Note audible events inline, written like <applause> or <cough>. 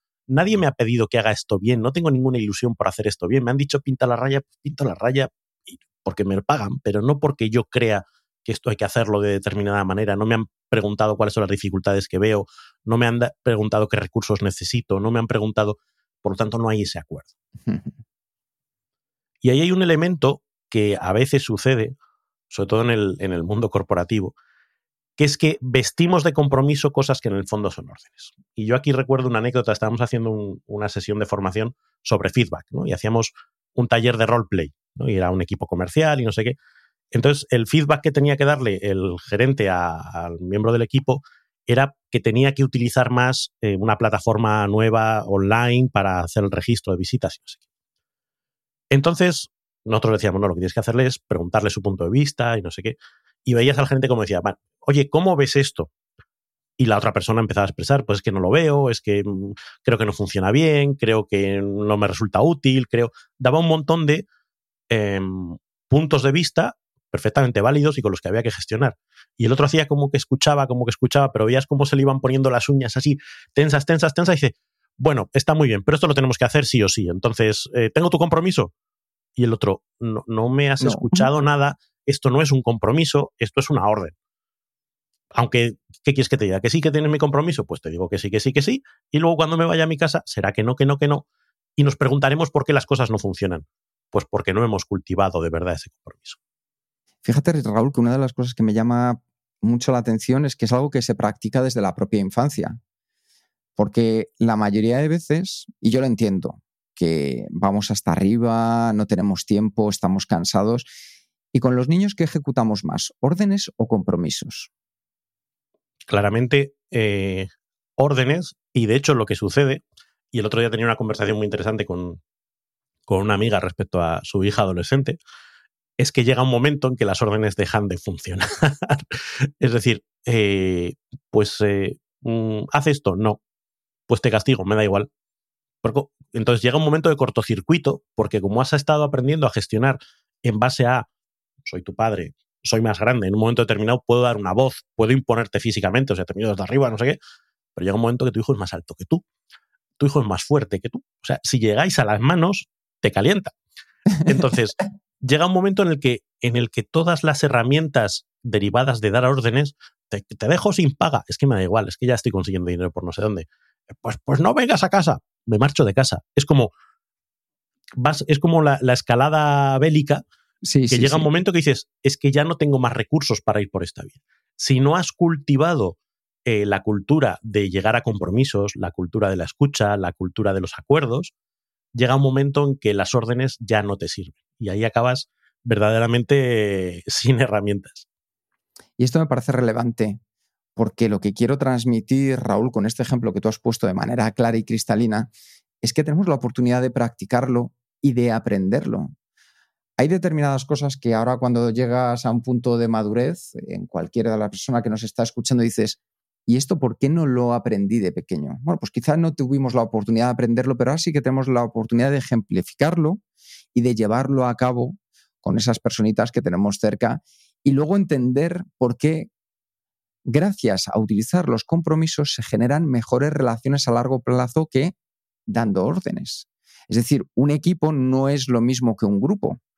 nadie me ha pedido que haga esto bien, no tengo ninguna ilusión por hacer esto bien, me han dicho pinta la raya, pinto la raya porque me pagan, pero no porque yo crea que esto hay que hacerlo de determinada manera, no me han preguntado cuáles son las dificultades que veo, no me han preguntado qué recursos necesito, no me han preguntado, por lo tanto no hay ese acuerdo. <laughs> y ahí hay un elemento que a veces sucede, sobre todo en el, en el mundo corporativo, que es que vestimos de compromiso cosas que en el fondo son órdenes. Y yo aquí recuerdo una anécdota, estábamos haciendo una sesión de formación sobre feedback, ¿no? Y hacíamos un taller de roleplay, ¿no? Y era un equipo comercial y no sé qué. Entonces, el feedback que tenía que darle el gerente al miembro del equipo era que tenía que utilizar más eh, una plataforma nueva online para hacer el registro de visitas y no sé qué. Entonces, nosotros decíamos, no, lo que tienes que hacerle es preguntarle su punto de vista y no sé qué. Y veías al gerente como decía, oye, ¿cómo ves esto? Y la otra persona empezaba a expresar, pues es que no lo veo, es que mm, creo que no funciona bien, creo que no me resulta útil, creo... Daba un montón de em, puntos de vista perfectamente válidos y con los que había que gestionar. Y el otro hacía como que escuchaba, como que escuchaba, pero veías cómo se le iban poniendo las uñas así, tensas, tensas, tensas, y dice, bueno, está muy bien, pero esto lo tenemos que hacer sí o sí. Entonces, eh, ¿tengo tu compromiso? Y el otro, no, no me has escuchado nada, esto no es un compromiso, esto es una orden. Aunque, ¿qué quieres que te diga? ¿Que sí que tienes mi compromiso? Pues te digo que sí, que sí, que sí. Y luego cuando me vaya a mi casa, será que no, que no, que no. Y nos preguntaremos por qué las cosas no funcionan. Pues porque no hemos cultivado de verdad ese compromiso. Fíjate, Raúl, que una de las cosas que me llama mucho la atención es que es algo que se practica desde la propia infancia. Porque la mayoría de veces, y yo lo entiendo, que vamos hasta arriba, no tenemos tiempo, estamos cansados. ¿Y con los niños qué ejecutamos más? ¿Órdenes o compromisos? Claramente, eh, órdenes, y de hecho lo que sucede, y el otro día tenía una conversación muy interesante con, con una amiga respecto a su hija adolescente, es que llega un momento en que las órdenes dejan de funcionar. <laughs> es decir, eh, pues eh, mm, haz esto, no, pues te castigo, me da igual. Entonces llega un momento de cortocircuito, porque como has estado aprendiendo a gestionar en base a soy tu padre, soy más grande, en un momento determinado puedo dar una voz, puedo imponerte físicamente, o sea, te miro desde arriba, no sé qué, pero llega un momento que tu hijo es más alto que tú, tu hijo es más fuerte que tú. O sea, si llegáis a las manos, te calienta. Entonces, <laughs> llega un momento en el que, en el que todas las herramientas derivadas de dar órdenes, te, dejo sin paga, es que me da igual, es que ya estoy consiguiendo dinero por no sé dónde. Pues, pues no vengas a casa, me marcho de casa. Es como, vas, es como la, escalada bélica, que llega un momento que dices, es que ya no tengo más recursos para ir por esta vía. Si no has cultivado eh, la cultura de llegar a compromisos, la cultura de la escucha, la cultura de los acuerdos, llega un momento en que las órdenes ya no te sirven y ahí acabas verdaderamente <laughs> sin herramientas. Y esto me parece relevante porque lo que quiero transmitir, Raúl, con este ejemplo que tú has puesto de manera clara y cristalina, es que tenemos la oportunidad de practicarlo y de aprenderlo. Hay determinadas cosas que ahora cuando llegas a un punto de madurez, en cualquiera de las personas que nos está escuchando, dices, ¿Y esto por qué no lo aprendí de pequeño? Bueno, pues quizás no tuvimos la oportunidad de aprenderlo, pero ahora sí que tenemos la oportunidad de ejemplificarlo y de llevarlo a cabo con esas personitas que tenemos cerca y luego entender por qué gracias a utilizar los compromisos se generan mejores relaciones a largo plazo que dando órdenes. Es decir, un equipo no es lo mismo que un grupo.